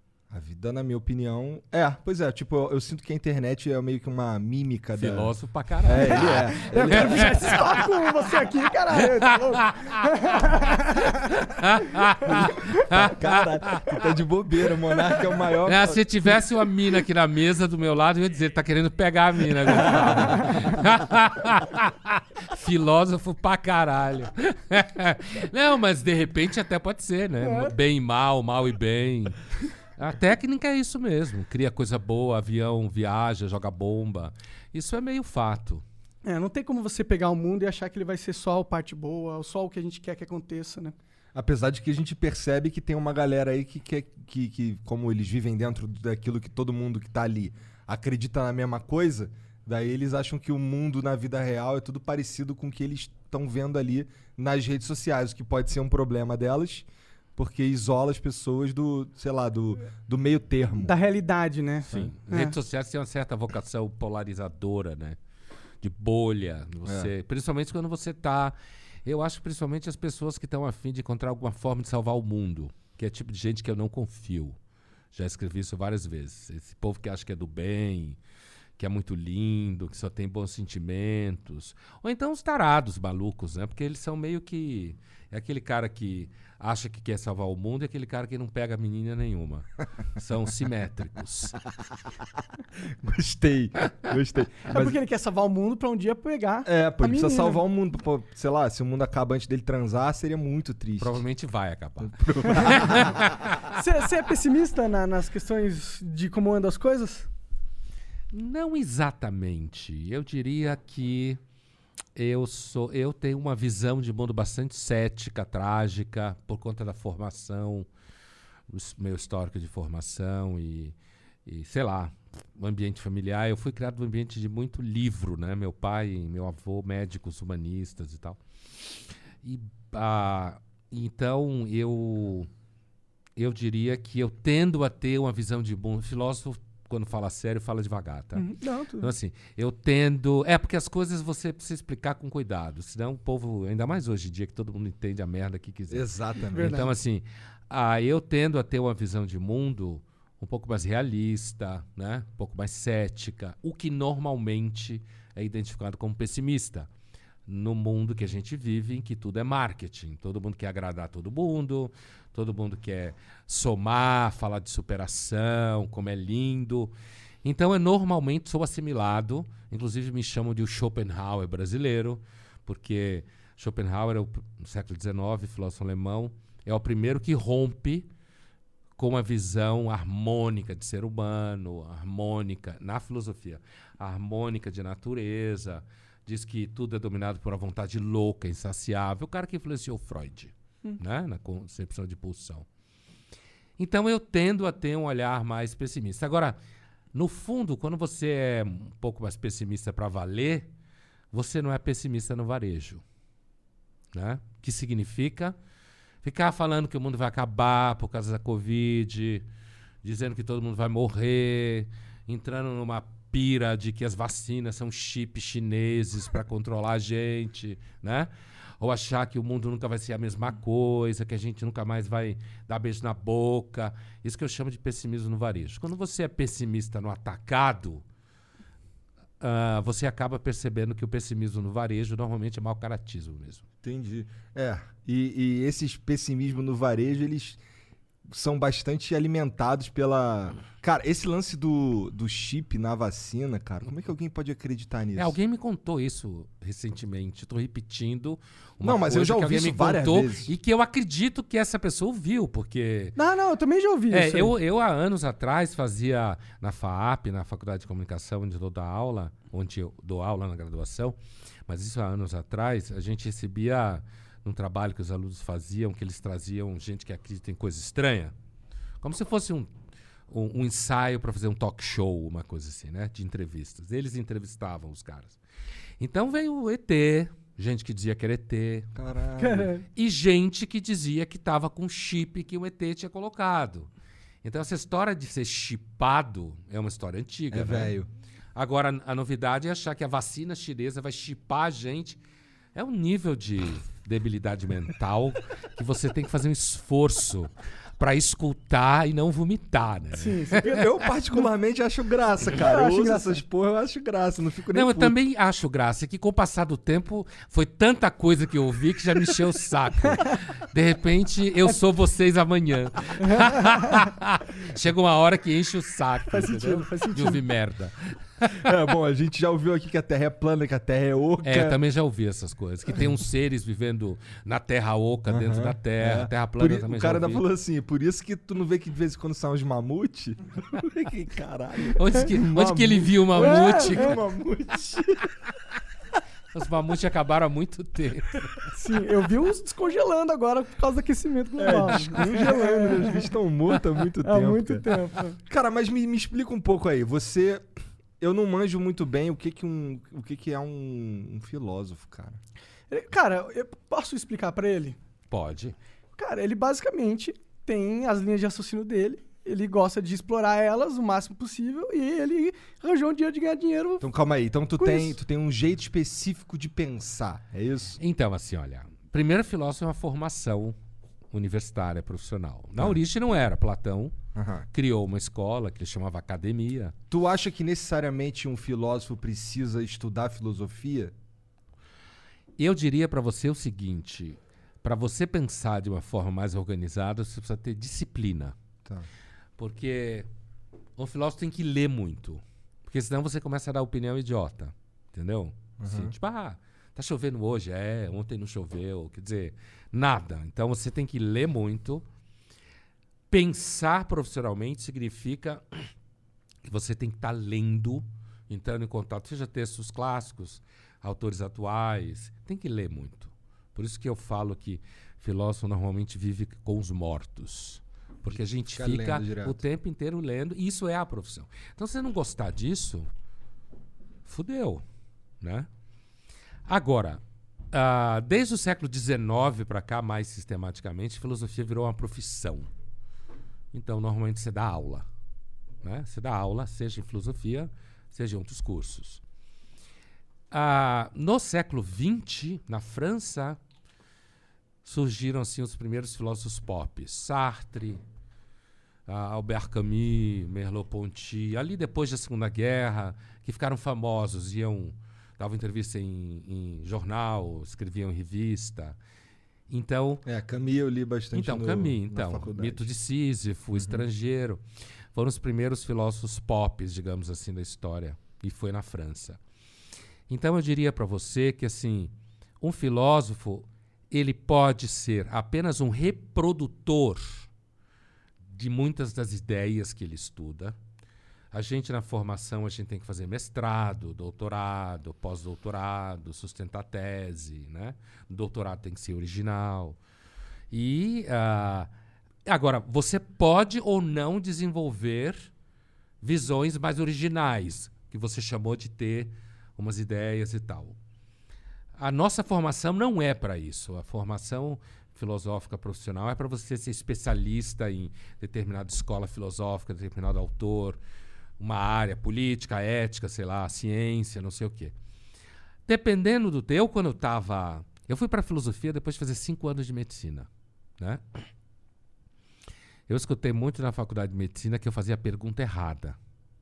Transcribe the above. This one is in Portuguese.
A vida, na minha opinião. É, pois é, tipo, eu, eu sinto que a internet é meio que uma mímica da. Filósofo pra caralho. É, ele é. Eu Ele quero puxar esse papo com você aqui, caralho. tá louco? é. Caralho, tu tá de bobeira. O Monarca é o maior. Ah, se tivesse uma mina aqui na mesa do meu lado, eu ia dizer, ele tá querendo pegar a mina. Filósofo pra caralho. Não, mas de repente até pode ser, né? Bem e mal, mal e bem. A técnica é isso mesmo. Cria coisa boa, avião viaja, joga bomba. Isso é meio fato. É, não tem como você pegar o mundo e achar que ele vai ser só a parte boa, ou só o que a gente quer que aconteça, né? Apesar de que a gente percebe que tem uma galera aí que quer que, que, como eles vivem dentro daquilo que todo mundo que tá ali acredita na mesma coisa, daí eles acham que o mundo na vida real é tudo parecido com o que eles estão vendo ali nas redes sociais, o que pode ser um problema delas, porque isola as pessoas do, sei lá, do, do meio termo. Da realidade, né? Sim. É. Redes sociais têm uma certa vocação polarizadora, né? De bolha. Você, Principalmente quando você tá. Eu acho principalmente as pessoas que estão afim de encontrar alguma forma de salvar o mundo. Que é tipo de gente que eu não confio. Já escrevi isso várias vezes. Esse povo que acha que é do bem, que é muito lindo, que só tem bons sentimentos. Ou então os tarados malucos, né? Porque eles são meio que. É aquele cara que acha que quer salvar o mundo e aquele cara que não pega menina nenhuma. São simétricos. Gostei, gostei. É Mas- porque ele quer salvar o mundo pra um dia pegar. É, pô, a ele precisa salvar o mundo. Pô, sei lá, se o mundo acaba antes dele transar, seria muito triste. Provavelmente vai acabar. Você é pessimista na- nas questões de como andam as coisas? Não exatamente. Eu diria que eu sou, eu tenho uma visão de mundo bastante cética, trágica, por conta da formação, meu histórico de formação e, e sei lá, o ambiente familiar. Eu fui criado num ambiente de muito livro, né? Meu pai e meu avô, médicos humanistas e tal. E ah, então eu eu diria que eu tendo a ter uma visão de mundo. Filósofo quando fala sério, fala devagar, tá? Uhum. Não, tudo. Então, assim, eu tendo. É, porque as coisas você precisa explicar com cuidado. Senão o povo, ainda mais hoje em dia, que todo mundo entende a merda que quiser. Exatamente. Verdade. Então, assim, ah, eu tendo a ter uma visão de mundo um pouco mais realista, né? um pouco mais cética, o que normalmente é identificado como pessimista. No mundo que a gente vive, em que tudo é marketing. Todo mundo quer agradar todo mundo, todo mundo quer somar, falar de superação, como é lindo. Então, eu normalmente sou assimilado, inclusive me chamam de o Schopenhauer brasileiro, porque Schopenhauer, é no século XIX, filósofo alemão, é o primeiro que rompe com a visão harmônica de ser humano, harmônica na filosofia, harmônica de natureza, diz que tudo é dominado por uma vontade louca, insaciável, o cara que influenciou Freud, né, na concepção de pulsão. Então eu tendo a ter um olhar mais pessimista. Agora, no fundo, quando você é um pouco mais pessimista para valer, você não é pessimista no varejo. Né? Que significa ficar falando que o mundo vai acabar por causa da Covid, dizendo que todo mundo vai morrer, entrando numa pira de que as vacinas são chips chineses para controlar a gente, né? ou achar que o mundo nunca vai ser a mesma coisa, que a gente nunca mais vai dar beijo na boca. Isso que eu chamo de pessimismo no varejo. Quando você é pessimista no atacado, uh, você acaba percebendo que o pessimismo no varejo normalmente é mau caratismo mesmo. Entendi. É, e, e esses pessimismos no varejo, eles são bastante alimentados pela. Cara, esse lance do, do chip na vacina, cara, como é que alguém pode acreditar nisso? É, alguém me contou isso recentemente. Estou repetindo. não, mas eu já ouvi isso várias vezes. E que eu acredito que essa pessoa ouviu, porque. Não, não, eu também já ouvi é, isso. Eu, eu, há anos atrás, fazia na FAAP, na Faculdade de Comunicação, onde eu dou aula, onde eu dou aula na graduação, mas isso há anos atrás, a gente recebia num trabalho que os alunos faziam, que eles traziam gente que acredita em coisa estranha, como se fosse um, um, um ensaio para fazer um talk show, uma coisa assim, né? De entrevistas. Eles entrevistavam os caras. Então veio o ET, gente que dizia que era ET. Caralho. E gente que dizia que estava com chip que o ET tinha colocado. Então essa história de ser chipado é uma história antiga, é né? velho. Agora a novidade é achar que a vacina chinesa vai chipar a gente. É um nível de debilidade mental que você tem que fazer um esforço para escutar e não vomitar, né? Sim, sim. Eu, particularmente acho graça, cara. Eu, eu acho essas porra, eu acho graça, não fico nem Não, puto. eu também acho graça, que com o passar do tempo foi tanta coisa que eu ouvi que já me encheu o saco. De repente, eu sou vocês amanhã. Chega uma hora que enche o saco, faz sentido, faz sentido. de ouvir merda. É, bom, a gente já ouviu aqui que a Terra é plana, que a Terra é oca. É, eu também já ouvi essas coisas. Que tem uns seres vivendo na Terra oca, dentro da Terra. É. Terra plana Por também O cara já ainda falou assim, por isso que tu não vê que de vez em quando saem uns mamute? que caralho. Onde que, onde que ele viu o mamute? É, mamute. Os mamutes acabaram há muito tempo. Sim, eu vi uns descongelando agora por causa do aquecimento global. É, descongelando, né? Os bichos estão mortos há muito Há tempo. muito cara. tempo. Cara, mas me, me explica um pouco aí. Você. Eu não manjo muito bem o que, que, um, o que, que é um, um filósofo, cara. Ele- Cara, eu posso explicar pra ele? Pode. Cara, ele basicamente tem as linhas de raciocínio dele. Ele gosta de explorar elas o máximo possível e ele arranjou um dia de ganhar dinheiro. Então calma aí. Então tu tem, isso. tu tem um jeito específico de pensar, é isso? Então, assim, olha. Primeiro filósofo é uma formação universitária, profissional. Na Tá. origem não era. Platão Aham. criou uma escola que ele chamava academia. Tu acha que necessariamente um filósofo precisa estudar filosofia? Eu diria para você o seguinte: para você pensar de uma forma mais organizada, você precisa ter disciplina. Tá. Porque o filósofo tem que ler muito. Porque senão você começa a dar opinião idiota. Entendeu? Assim, tipo, ah, tá chovendo hoje? É, ontem não choveu. Quer dizer, nada. Então você tem que ler muito. Pensar profissionalmente significa que você tem que estar lendo, entrando em contato, seja textos clássicos, autores atuais. Tem que ler muito. Por isso que eu falo que filósofo normalmente vive com os mortos. Porque a gente Fica fica o tempo inteiro lendo, e isso é a profissão. Então, se você não gostar disso, fudeu, né? Agora, ah, desde o século XIX para cá, mais sistematicamente, filosofia virou uma profissão. Então, normalmente você dá aula, né? Você dá aula, seja em filosofia, seja em outros cursos. Ah, no século XX, na França, surgiram assim os primeiros filósofos pop, Sartre, ah, Albert Camus, Merleau-Ponty, ali depois da Segunda Guerra, que ficaram famosos, iam davam entrevista em, em jornal, escreviam em revista. Então, É, Camus eu li bastante então, no, Camus, então. Mito de Sísifo, Estrangeiro, foram os primeiros filósofos pop, digamos assim, da história, e foi na França. Então eu diria para você que assim, um filósofo, ele pode ser apenas um reprodutor de muitas das ideias que ele estuda. A gente na formação, a gente tem que fazer mestrado, doutorado, pós-doutorado, sustentar tese, né? O doutorado tem que ser original. E ah, agora, você pode ou não desenvolver visões mais originais, que você chamou de ter umas ideias e tal. A nossa formação não é para isso. A formação filosófica profissional é para você ser especialista em determinada escola filosófica, determinado autor, uma área política, ética, sei lá, ciência, não sei o quê. Dependendo do teu, quando eu estava Eu fui para filosofia depois de fazer cinco anos de medicina, né? Eu escutei muito na faculdade de medicina que eu fazia a pergunta errada.